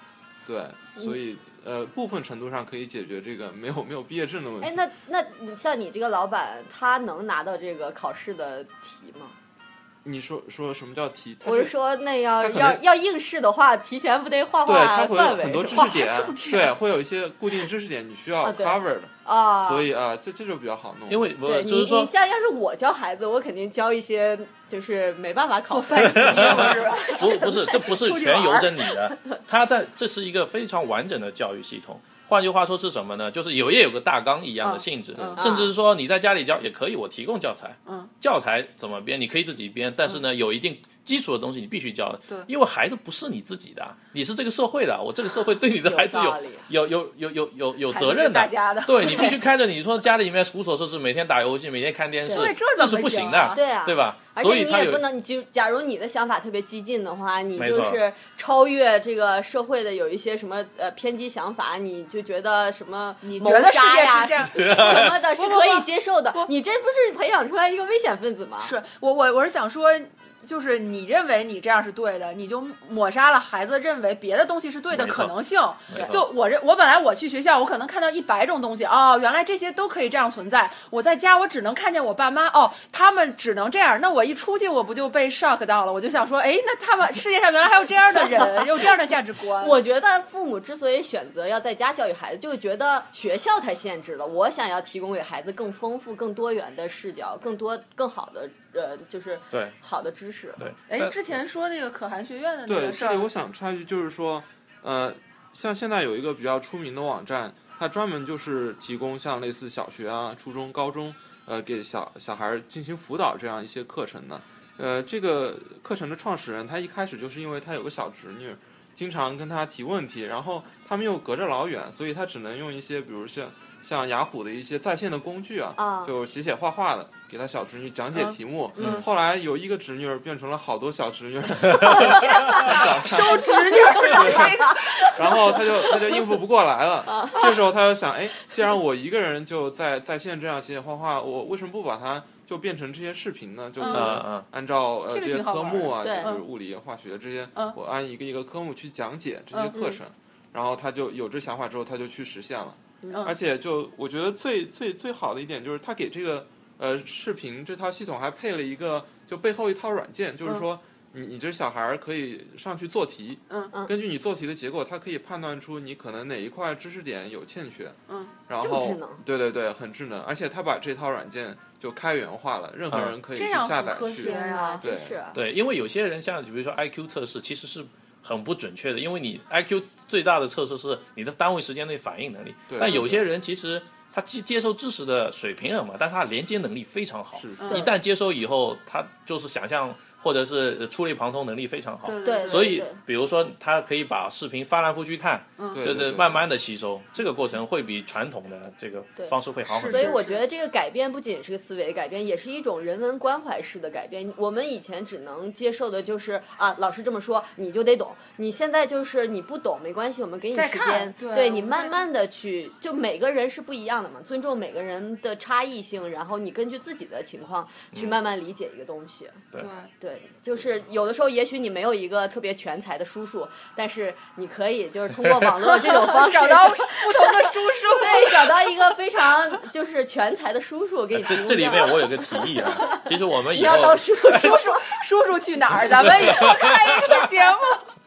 对，嗯所以。呃，部分程度上可以解决这个没有没有毕业证的问哎题，。那那你像你这个老板，他能拿到这个考试的题吗？你说说什么叫题？它我是就说，那要他可能要要应试的话，提前不得画对，它画会范有围很多是知吧识点，对，会有一些固定知识点你需要啊对 cover 的，啊？所以啊，这这就比较好弄。因为 不对就是你说你像要是我教孩子，我肯定教一些就是没办法考做试饭洗衣服是吧？ 不不是，这不是出去全玩由儿着你的，他在这是一个非常完整的教育系统。换句话说是什么呢？就是有也有个大纲一样的嗯性质，嗯甚至是说你在家里教也可以，我提供教材，嗯，教材怎么编你可以自己编，但是呢，有一定基础的东西你必须教的，对因为孩子不是你自己的，你是这个社会的，我这个社会对 你的有孩子道理有有有有有有有孩子责任是的，大家的对你必须看着你说家里面无所事事，每天打游戏，每天看电视，对这这怎是么不行行啊的，对啊，对吧？而所且以你他也有不能，你就假如你的想法特别激进的话，你没就错是超越这个社会的有一些什么呃偏激想法，你就觉得什么你谋觉得世杀界呀是这样？什么的，是不不可以不接受的不。你这不是培养出来一个危险分子吗？是我我我是想说，就是你认为你这样是对的，你就抹杀了孩子认为别的东西是对的没可错能性。没错就我认，我本来我去学校，我可能看到一百种东西哦，原来这些都可以这样存在。我在家，我只能看见我爸妈哦，他们只能这样。那我一出去，我不就被 shock 到了？我就想说，哎，那他们世界上原来还有这样的人，有这样的价值观。我觉得父母之所以选择要在家教育孩子，就是觉得学校太限制了。我想要提供给孩子更丰富、更多元的视角，更多更好的呃，就是对好的知识。对，哎，但之前说那个可汗学院的那对，个事这儿里，我想插一句，就是说，呃，像现在有一个比较出名的网站，它专门就是提供像类似小学啊、初中、高中，呃，给小小孩儿进行辅导这样一些课程的。呃，这个课程的创始人，他一开始就是因为他有个小侄女，经常跟他提问题，然后他们又隔着老远，所以他只能用一些，比如像像雅虎的一些在线的工具啊，啊就写写画画的，给他小侄女讲解嗯题目。后来由一个侄女儿变成了好多小侄女儿，收侄女儿的然后他就他就应付不过来啊了。这时候他就想，哎，既然我一个人就在在线这样写写画画，我为什么不把它就变成这些视频呢？就可嗯能嗯按照呃这这个些挺好科目啊，玩儿的就对是物理、化学这些嗯，我按一个一个科目去讲解这些课程。然后他就有这想法之后，他就去实现了。嗯而且就我觉得最最最好的一点就是他给这个呃视频这套系统还配了一个就背后一套软件，就是说你你这小孩儿可以上去做题，嗯嗯根据你做题的结果，它可以判断出你可能哪一块知识点有欠缺，嗯，然这么智后能对对对，很智能，而且它把这套软件就开源化了，任何人可以这去样下很载科去学。啊对真是对，因为有些人像比如说 IQ 测试其实是很不准确的，因为你 IQ 最大的测试是你的单位时间内反应能力，对但有些人其实他接接受知识的水平很嘛，但他连接能力非常好，是是对一旦接收以后，他就是想象或者是触类旁通能力非常好。对对对，所以对，嗯比如说，他可以把视频翻来覆去看，对对就是对，慢慢的吸收，这个过程会比传统的这个对方式会好很所多以。我觉得这个改变不仅是个思维改变，也是一种人文关怀式的改变。我们以前只能接受的就是啊，老师这么说你就得懂，你现在就是你不懂没关系，我们给你再时看间，对你我们慢再慢的去，就每个人是不一样的嘛，尊重每个人的差异性，然后你根据自己的情况去嗯慢慢理解一个东西。对对，就是有的时候，也许你没有一个特别全才的叔叔，但是你可以就是通过网络这种方 式找到不同的叔叔。对，找到一个非常就是全才的叔叔给你提呃这供这里的面我有个提议 啊，其实我们以不要后 当叔叔叔叔叔叔去哪儿？咱们以后开一个节目。